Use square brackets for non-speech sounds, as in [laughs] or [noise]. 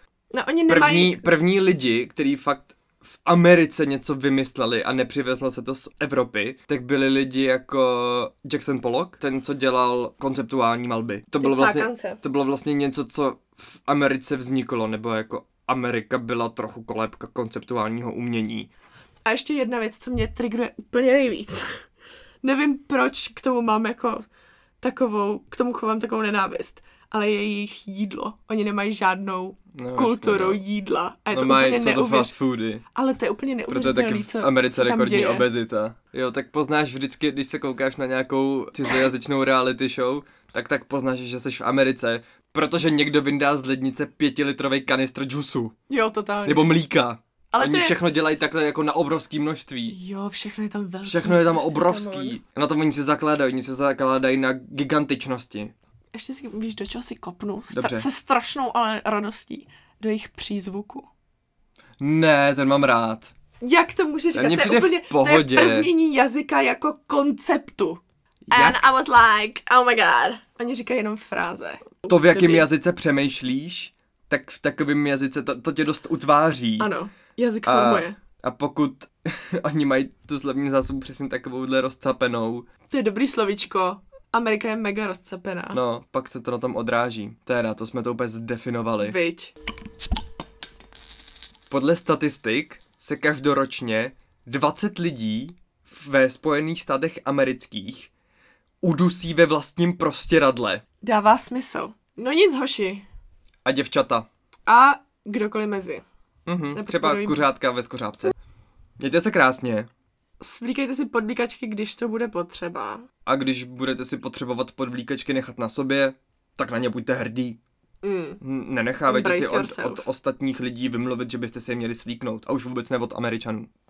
No oni nemají... První, první lidi, který fakt v Americe něco vymysleli a nepřivezlo se to z Evropy, tak byli lidi jako Jackson Pollock, ten, co dělal konceptuální malby. To bylo, vlastně, Cákance. to bylo vlastně něco, co v Americe vzniklo, nebo jako Amerika byla trochu kolébka konceptuálního umění. A ještě jedna věc, co mě trigruje úplně nejvíc. [laughs] Nevím, proč k tomu mám jako takovou, k tomu chovám takovou nenávist, ale je jejich jídlo. Oni nemají žádnou No, jasně, kulturu no. jídla. A je to No no mají, úplně jsou to neuvěř... fast foody. Ale to je úplně Proto je neuvěřitelné, taky v co Americe co tam rekordní děje. obezita. Jo, tak poznáš vždycky, když se koukáš na nějakou cizojazyčnou reality show, tak tak poznáš, že jsi v Americe, protože někdo vyndá z lednice pětilitrový kanistr džusu, Jo, totálně. nebo mlíka. Ale Ale Oni to je... všechno dělají takhle jako na obrovský množství. Jo, všechno je tam velké. Všechno je tam prostě, kamon. obrovský. Na tom oni se zakládají, oni se zakládají na gigantičnosti. Ještě si víš, do čeho si kopnu. Stra- Dobře. se strašnou ale radostí. Do jejich přízvuku. Ne, ten mám rád. Jak to můžeš To říkat? mně To je přijde v úplně pohodě. To je prznění jazyka jako konceptu. Jak And I was like, oh my god. Oni říkají jenom fráze. to, v jakém Dobrý. jazyce přemýšlíš, tak v takovém jazyce to, to tě dost utváří. Ano, jazyk A- formuje. A pokud [laughs] oni mají tu slovní zásobu přesně takovouhle rozcapenou, To je dobrý slovíčko. Amerika je mega rozcepená. no, pak se to na tom odráží. Teda, to jsme to úplně zdefinovali. Viď. Podle statistik se každoročně 20 lidí ve Spojených státech amerických udusí ve vlastním prostěradle. Dává smysl. No nic, hoši. A děvčata. A kdokoliv mezi. Mhm, Tak třeba podporujem. kuřátka ve skořápce. Mějte se krásně. Svlíkejte si podlíkačky, když to bude potřeba. A když budete si potřebovat podvlíkačky nechat na sobě, tak na ně buďte hrdí. Mm. N- Nenechávejte si Embrace od, yourself. od ostatních lidí vymluvit, že byste si je měli svlíknout. A už vůbec ne od Američanů.